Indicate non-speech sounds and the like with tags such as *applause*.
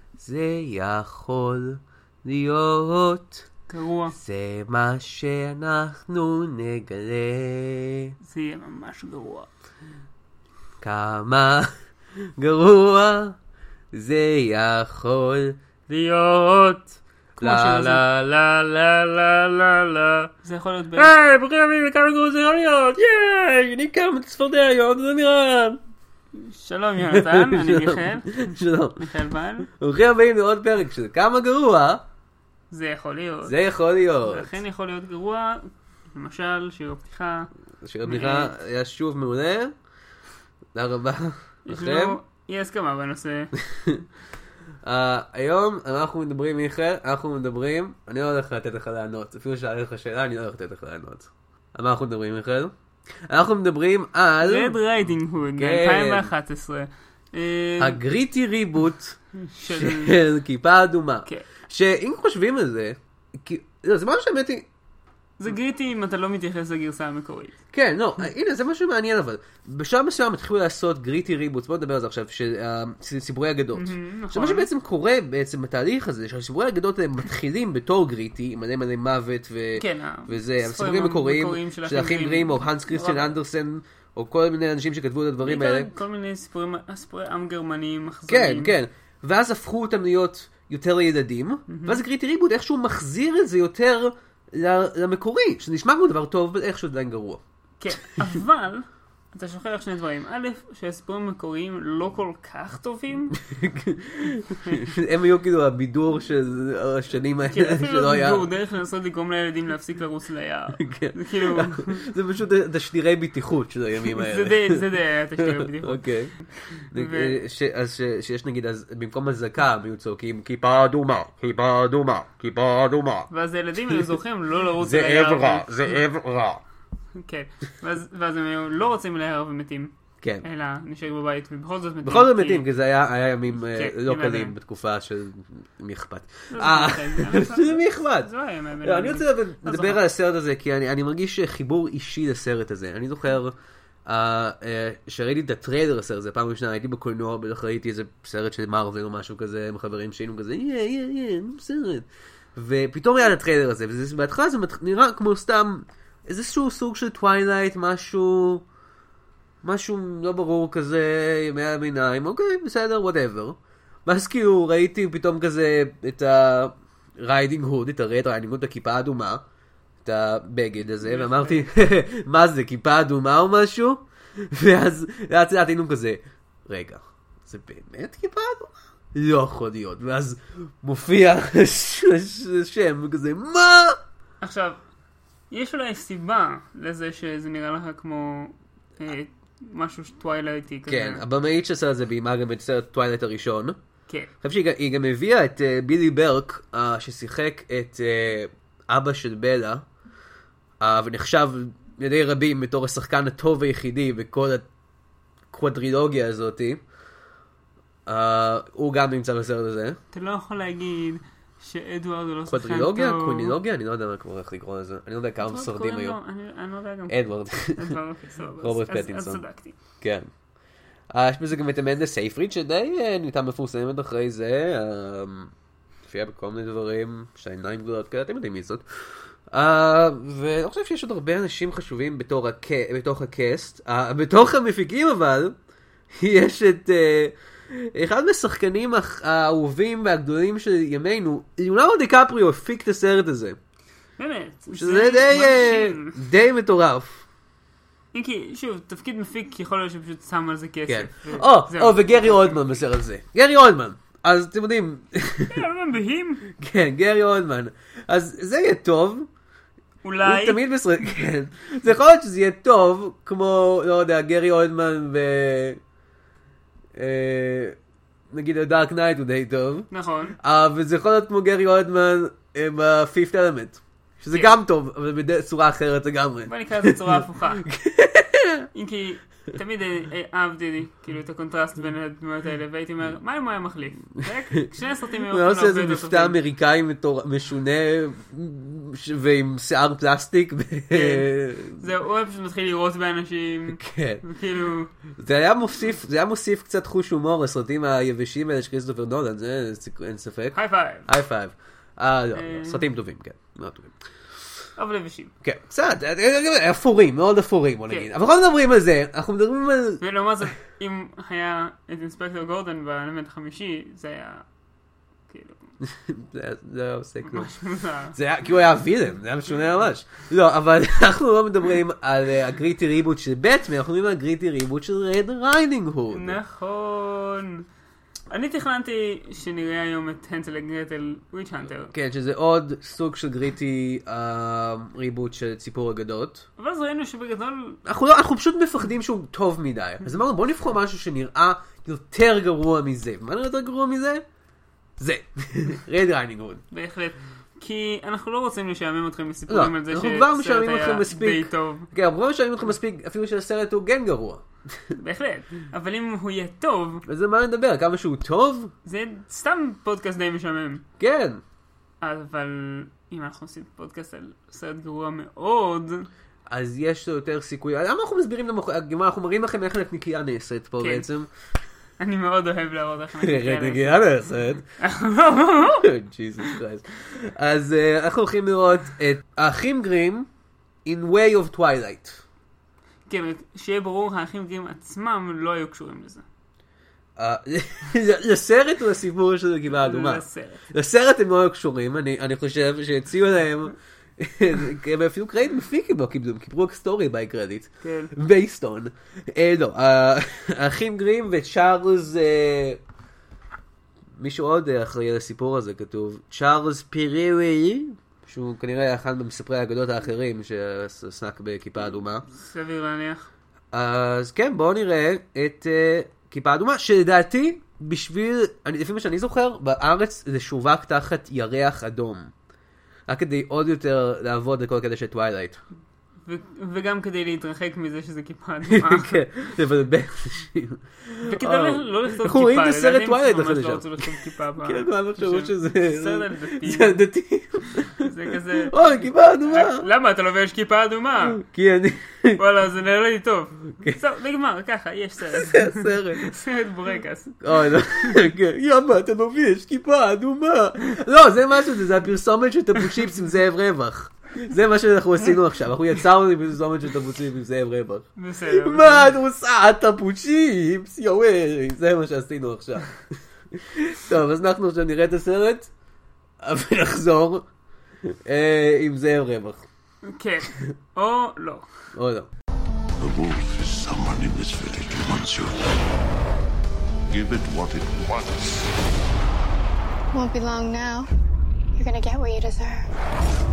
זה יכול להיות. גרוע. זה מה שאנחנו נגלה. זה יהיה ממש גרוע. כמה גרוע זה יכול להיות. כמו לה השיר הזה. לה לה לה לה לה לה. זה יכול להיות ב... היי, ברוכים הבאים לכמה גרוע זה יכול להיות. ייי, אני קם צפרדע היום, זה נראה. שלום יונתן, אני *laughs* מיכאל, שלום. מיכאל בל. ברוכים הבאים לעוד פרק של כמה גרוע זה יכול להיות. זה יכול להיות. זה אכן יכול להיות גרוע. למשל, שיר הפתיחה. שיר הבדיחה היה שוב מעולה. תודה רבה יש לכם. לנו אי הסכמה *laughs* בנושא. אה, היום אנחנו מדברים, מיכאל, אנחנו מדברים, אני לא הולך לתת לך לענות, אפילו שאלתי לך שאלה, אני לא הולך לתת לך לענות. על מה אנחנו מדברים, מיכאל? אנחנו מדברים על רד ריידינג הוד, כן. 2011. אה, הגריטי ריבוט של... *laughs* של כיפה אדומה. כן. שאם חושבים על זה, כי- לא, זה משהו שהאמת היא, זה גריטי אם אתה לא מתייחס לגרסה המקורית. כן, לא, הנה, זה משהו מעניין אבל. בשלב מסוים התחילו לעשות גריטי ריבוץ, בואו נדבר על זה עכשיו, של אה, ס- סיפורי אגדות. מהמם, עכשיו, נכון. מה שבעצם קורה בעצם בתהליך הזה, שהסיפורי האגדות האלה מתחילים בתור גריטי, עם מלא מלא מוות ו... כן, וזה, הספרים הסיפורים המקוריים של האחים גרים, או הנס כריסטיאן נורא. אנדרסן, או כל מיני אנשים שכתבו את הדברים האלה. נכון. בעיקר כל מיני סיפורים, סיפורי עם גרמנים, כן, אכזריים. כן. ואז הפכו אותם להיות יותר לילדים, ואז גריטי ריבוד איכשהו מחזיר את זה יותר ל- למקורי, שנשמע כמו דבר טוב, אבל איכשהו עדיין גרוע. כן, אבל אתה שוכח שני דברים. א', שהסיפורים המקוריים לא כל כך טובים. הם היו כאילו הבידור של השנים *laughs* כן, האלה אפילו שלא היה. זו דרך לנסות לגרום לילדים להפסיק לרוץ ליער. כן. זה *laughs* כאילו, זה פשוט תשדירי בטיחות של הימים האלה. זה די, זה די *laughs* היה תשתיות בדיחות. אוקיי. אה, ו- ש- אז ש- שיש נגיד, אז במקום אזעקה הם היו צועקים כיפה אדומה, כיפה אדומה, כיפה אדומה. ואז הילדים היו זוכרים לא לרוץ זה ליער. עב רע, זה עב רע. כן, ואז ואז הם היו לא רוצים ליער ומתים, כן. אלא נשארים בבית, ובכל זאת מתים. בכל זאת כי- מתים, כי זה היה היה ימים אה, אוקיי. כן, לא ימים קלים עדיין. לא, בתקופה של מי אכפת. זה אה, מי אכפת. *laughs* זה מי אכפת. זה לא היה מהבן לא, אני אדם. רוצה לדבר זוכר. על הסרט הזה, כי אני אני מרגיש חיבור אישי לסרט הזה. אני זוכר אה, אה, שראיתי את הטריילר לסרט הזה פעם ראשונה, הייתי בקולנוע, בטח ראיתי איזה סרט של מארוול או משהו כזה, עם חברים שהיינו כזה, יא יא יא, סרט. ופתאום היה את הטריילר הזה, ובהתחלה זה מת- נראה כמו סתם איזשהו סוג של טווילייט, משהו... משהו לא ברור כזה, ימי הביניים, אוקיי, בסדר, וואטאבר. ואז כאילו ראיתי פתאום כזה את הריידינג הוד, את הרייט ריידינג הוד, את הכיפה האדומה, את הבגד הזה, ואמרתי, *laughs* מה זה, כיפה אדומה או משהו? ואז לאט לאט היינו כזה, רגע, זה באמת כיפה אדומה? לא יכול להיות. ואז מופיע *laughs* השם, וכזה, מה? עכשיו, יש אולי סיבה לזה שזה נראה לך כמו אה, משהו טווילייטי כזה. כן, הבמאית שעשה את זה ביימה גם את סרט טווילייט הראשון. כן. אני חושב שהיא גם- היא גם הביאה את אה, בילי ברק, אה, ששיחק את אה, אבא של בלה, אה, ונחשב על ידי רבים בתור השחקן הטוב היחידי בכל הקוודרילוגיה הזאתי. אה, הוא גם נמצא בסרט הזה. אתה לא יכול להגיד שאדוארד הוא לא שחקן טוב. קוודרילוגיה? קוודרילוגיה? אני לא יודע מה קורה, איך לקרוא לזה. אני לא יודע כמה טוב, מסרדים קוראים היו. לו- אני אני לא יודע גם. אדוארד, אדוארד, אוקיי, סבבה. רוברט אז- אז- פטינסון. אז צדקתי. כן. אה, יש בזה גם את אמנדה סייפריד שדי אה, נהייתה מפורסמת אחרי זה. אה, הופיעה בכל מיני דברים, שהעיניים גדולות כאלה, אתם יודעים מי זאת. אה, ואני לא חושב שיש עוד הרבה אנשים חשובים בתור הק... בתוך הקאסט. אה, בתוך המפיקים אבל, יש את אה, אחד מהשחקנים הח- האהובים והגדולים של ימינו, ליאונרדו דיקפריו הפיק את הסרט הזה. באמת. שזה די, אה, מרשים. די מטורף. אם כי, שוב, תפקיד מפיק יכול להיות שפשוט שם על זה כן. כסף. ו- או, זהו. או, וגרי אולדמן בסרט הזה. גרי אולדמן. אז אתם יודעים, *laughs* כן, אבל מבהים. כן, גרי אולדמן. אז זה יהיה טוב. הוא אולי. תמיד בסרט, *laughs* כן. זה יכול להיות שזה יהיה טוב, כמו, לא יודע, גרי אולדמן ו... אה, נגיד, הדארק נייט הוא די טוב. נכון. אה, וזה יכול להיות כמו גרי אולדמן אה, ב-Fifth Element. שזה כן. גם טוב, אבל בצורה אחרת לגמרי. בוא נקרא לזה בצורה *laughs* הפוכה. אם כי תמיד אה, אה, אהבתי כאילו את הקונטרסט בין הדמויות האלה, והייתי אומר, מה אם הוא היה *laughs* מחליף? זה- שני הסרטים היו הוא היה יכולים עושה איזה הרבה יותר מבטא טובים. אמריקאי מטור- משונה ש- ועם שיער פלסטיק. ו- כן. זהו, הוא היה פשוט מתחיל לירות באנשים, כן. וכאילו, זה היה מוסיף, זה היה מוסיף קצת חוש הומור לסרטים היבשים האלה של כריסטופר נולן, זה אין סיכ- אין ספק. היי פייב, היי פייב. אה, לא, לא, אה. סרטים טובים, כן. מאוד טובים. אבל לבשים. כן, קצת, אה, אה, אפורים, מאוד אפורים, בוא כן. נגיד. אבל לא מדברים על זה, אנחנו מדברים על... *laughs* ולעומת זאת, אם היה את אינספקטור גורדון באלמנט החמישי, זה היה, כאילו, זה זה לא עושה כלום. ממש מוזר. זה היה, כי הוא היה וילן, זה היה משונה ממש. לא, אבל *laughs* אנחנו לא מדברים על אה, הגריטי ריבוט של בטמן, אנחנו מדברים על הגריטי ריבוט של רד ריינינג הוד. נכון. אני תכננתי שנראה היום את הנטל וגרטל וויץ' הנטר, כן, שזה עוד סוג של גריטי אה, ריבוט של ציפור אגדות. אבל אז ראינו שבגדול, אנחנו, לא, אנחנו פשוט מפחדים שהוא טוב מדי. אז אמרנו, בוא נבחור משהו שנראה יותר גרוע מזה. מה נראה יותר גרוע מזה? זה. *laughs* רד ריינינג הוד. בהחלט, כי אנחנו לא רוצים לשעמם אתכם בסיפורים לא, על זה אנחנו כבר משעממים אתכם היה מספיק. די טוב, כן, אבל לא משלמים אתכם מספיק, אפילו שהסרט הוא כן גרוע. בהחלט, אבל אם הוא יהיה טוב, אז על מה נדבר? כמה שהוא טוב? זה יהיה סתם פודקאסט די משעמם. כן. אבל אם אנחנו עושים פודקאסט על סרט גרוע מאוד, אז יש לו יותר סיכוי. למה אנחנו מסבירים למוכרים? אנחנו מראים לכם איך הנקניקייה נעשית פה כן. בעצם. אני מאוד אוהב להראות איך אנחנו כאלה. הנקניקייה נעשית. *laughs* Jesus Christ. אז אה, אנחנו הולכים לראות את האחים גרים in way of twilight. *laughs* כן, רק שיהיה ברור, האחים גרים עצמם לא היו קשורים לזה. אה, *laughs* לסרט או לסיפור של הגבעה האדומה? לסרט. לסרט הם לא היו קשורים, אני אני חושב שהציעו להם, *laughs* הם אפילו קרדיט מפיק הם לא קיבלו, הם קיבלו רק סטורי ביי קרדיט. *laughs* כן. based on. אה, לא, אה, האחים גרים וצ'ארלס... אה, מישהו עוד אה, אחראי על הסיפור הזה כתוב, צ'ארלס פירירי, שהוא כנראה אחד ממספרי האגדות האחרים שעסק בכיפה אדומה. סביר להניח. אז כן, בואו נראה את אה, כיפה אדומה, שלדעתי, בשביל, אני, לפי מה שאני זוכר, בארץ זה שווק תחת ירח אדום. רק כדי עוד יותר לעבוד לכל הקטע של טווילייט. ו- וגם כדי להתרחק מזה שזה *laughs* כיפה אדומה. כן, לבלבל אנשים. וכדי אה. לא- לא לכתוב אנחנו כיפה, רואים את הסרט לדעתי הם טווילייט ממש אחרי לא זה. רצו לכתוב *laughs* כיפה. ב- כאילו, כולם יחשבו שזה... סרט דתי. זה הדתי. זה *laughs* כזה... אוי, כיפה אדומה. למה אתה לובש כיפה *laughs* אדומה? כי אני... וואלה, זה נראה לי טוב. כן. טוב, נגמר, ככה, יש סרט. הסרט. סרט *laughs* בורקס. אוי, לא. כן. יאמה, אתה לובש כיפה אדומה. לא, זה משהו, זה- זה הפרסומת של טבו צ'יפס עם זאב רווח. זה מה שאנחנו עשינו עכשיו, אנחנו יצרנו פרסומת של טבו צ'יפס עם זאב רווח. בסדר. מה את עושה? את טבו צ'יפס, יואי, זה מה שעשינו עכשיו. טוב, אז אנחנו עכשיו נראה את הסרט, ונחזור אה, עם זאב רווח. כן. או לא. או לא. The wolf is someone in this village who wants you. Give it what it wants. Won't be long now. You're gonna get what you deserve.